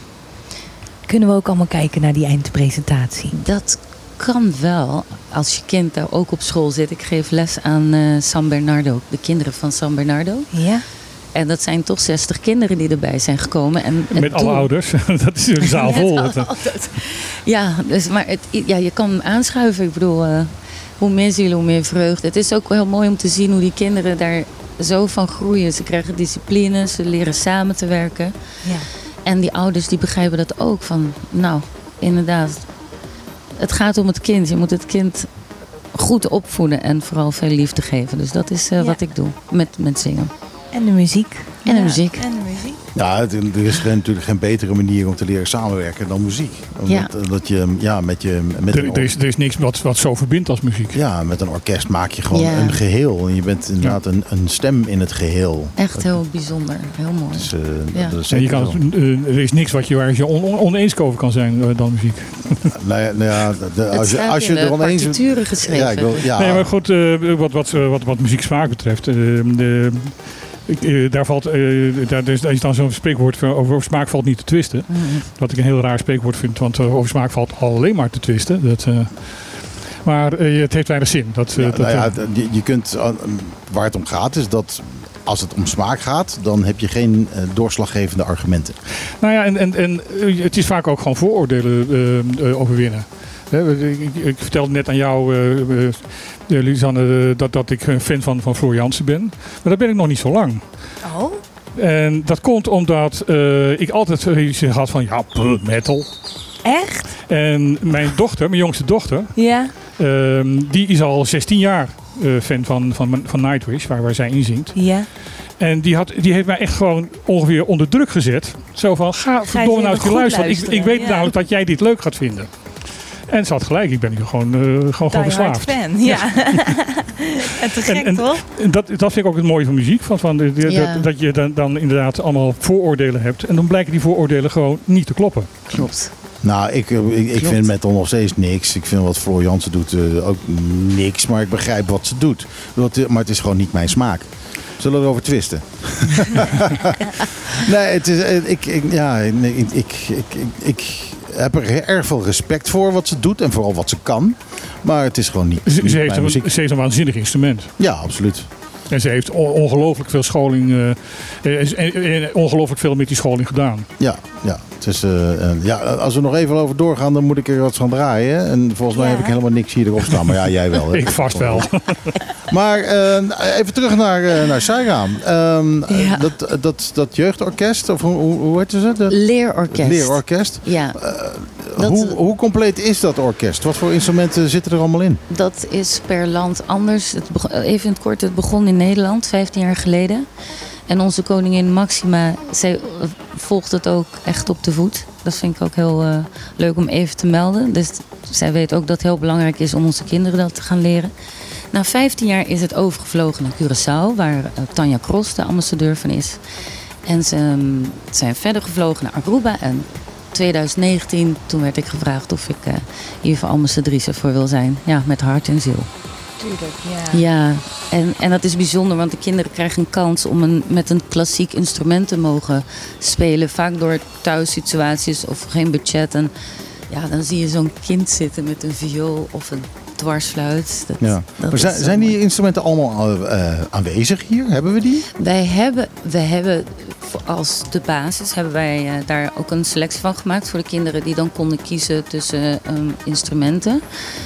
Kunnen we ook allemaal kijken naar die eindpresentatie? Dat kan wel als je kind daar ook op school zit. Ik geef les aan eh, San Bernardo, de kinderen van San Bernardo. Ja. En dat zijn toch 60 kinderen die erbij zijn gekomen. En Met alle ouders. dat is een zaal vol. Ja, dus, maar het, ja, je kan aanschuiven. Ik bedoel, eh, hoe meer zielen, hoe meer vreugde. Het is ook heel mooi om te zien hoe die kinderen daar zo van groeien. Ze krijgen discipline, ze leren samen te werken. ja. En die ouders die begrijpen dat ook. Van, nou, inderdaad, het gaat om het kind. Je moet het kind goed opvoeden en vooral veel liefde geven. Dus dat is eh, Ja. wat ik doe met, met zingen. En de muziek. En de Ja, muziek. En de muziek. Ja, het- er is geen- natuurlijk geen betere manier om te leren samenwerken dan muziek. Omdat, omdat je ja, met, je, met, Er, een, er, is, er is niks wat, wat zo verbindt als muziek. ja, met een orkest maak je gewoon Ja. een geheel. En je bent inderdaad een, een stem in het geheel. Echt heel bijzonder. Heel mooi. Dus, eh, Ja. dat is En je kan, eh, er is niks wat je, waar je on, on- oneens over kan zijn eh, dan muziek. Nou ja, nou ja, de- Het als je, als je er oneens... geschreven. Ja, ik wil, ja, Nee, maar goed, eh, wat, wat, eh, wat, wat muzieksmaak betreft. eh, de, eh, daar, valt, eh, daar, is, dan zo'n spreekwoord van over, smaak valt niet te twisten. Mhm. Wat ik een heel raar spreekwoord vind, want eh, over smaak valt alleen maar te twisten. Dat, eh, maar het heeft weinig zin. Dat, Ja, dat, nou ja, je, je kunt, waar het om gaat is dat als het om smaak gaat, dan heb je geen doorslaggevende argumenten. Nou ja, en, en, en het is vaak ook gewoon vooroordelen overwinnen. Ik, vertelde net aan jou, eh, Lisanne, dat, dat ik een fan van, van Floor Jansen ben. Maar dat ben ik nog niet zo lang. Oh. En dat komt omdat ik altijd zoiets had van, ja, metal. Echt? En mijn dochter, mijn jongste dochter, Ja. ehm, die is al 16 jaar fan van, van, van Nightwish, waar, waar zij in zingt. Ja. En die, had, die heeft mij echt gewoon ongeveer onder druk gezet. Zo van, ga verdomme nou goed luisteren. Ik, ik weet ja. namelijk dat jij dit leuk gaat vinden. En ze had gelijk, ik ben hier gewoon, eh, gewoon, gewoon Die verslaafd. fan. Ja. en te gek, En- en- toch? En dat, dat vind ik ook het mooie van muziek. Van, van, de- de- Ja. dat, dat je dan, dan inderdaad allemaal vooroordelen hebt. En dan blijken die vooroordelen gewoon niet te kloppen. Klopt. Nou, ik, eh, ik, ik vind metal nog steeds niks. Ik vind wat Floor Jansen doet eh, ook niks, maar ik begrijp wat ze doet. Maar het is gewoon niet mijn smaak. Zullen we erover twisten? nee, het is, ik, ik, ja, ik, ik, ik, ik heb er erg veel respect voor wat ze doet en vooral wat ze kan. Maar het is gewoon niet, Ze, niet ze, heeft een, muziek. ze heeft een waanzinnig instrument. Ja, absoluut. En ze heeft on- ongelooflijk veel scholing, eh, en- en ongelooflijk veel met die scholing gedaan. Ja, ja. Het is, eh, ja, als we nog even over doorgaan, dan moet ik er wat van draaien. En volgens mij Ja. heb ik helemaal niks hier erop staan. Maar ja, jij wel. hè? Ik vast wel. Maar eh, even terug naar, eh naar Saira. Ehm, eh, Ja. dat, dat, dat jeugdorkest, of hoe, hoe, hoe heet ze? De, Leerorkest. leerorkest. Ja, Dat- Hoe, hoe compleet is dat orkest? Wat voor instrumenten zitten er allemaal in? dat is per land anders. Het beg- even in het kort, het begon in Nederland 15 jaar geleden. En onze koningin Maxima, zij volgt het ook echt op de voet. Dat vind ik ook heel eh, leuk om even te melden. Dus zij weet ook dat het heel belangrijk is om onze kinderen dat te gaan leren. Na 15 jaar is het overgevlogen naar Curaçao, waar eh, Tanja Cross de ambassadeur van is. En ze ehm, zijn verder gevlogen naar Aruba. En 2019, toen werd ik gevraagd of ik eh hiervoor ambassadrice voor wil zijn. Ja, met hart en ziel. Ja. Ja, en, en dat is bijzonder, want de kinderen krijgen een kans om een, met een klassiek instrument te mogen spelen. Vaak door thuissituaties of geen budget. En ja, dan zie je zo'n kind zitten met een viool of een dwarsfluit. Dat, Ja. dat Maar zijn, zijn mooi. die instrumenten allemaal eh, aanwezig hier? Hebben we die? Wij hebben, wij hebben als de basis hebben wij eh, daar ook een selectie van gemaakt voor de kinderen die dan konden kiezen tussen ehm, instrumenten.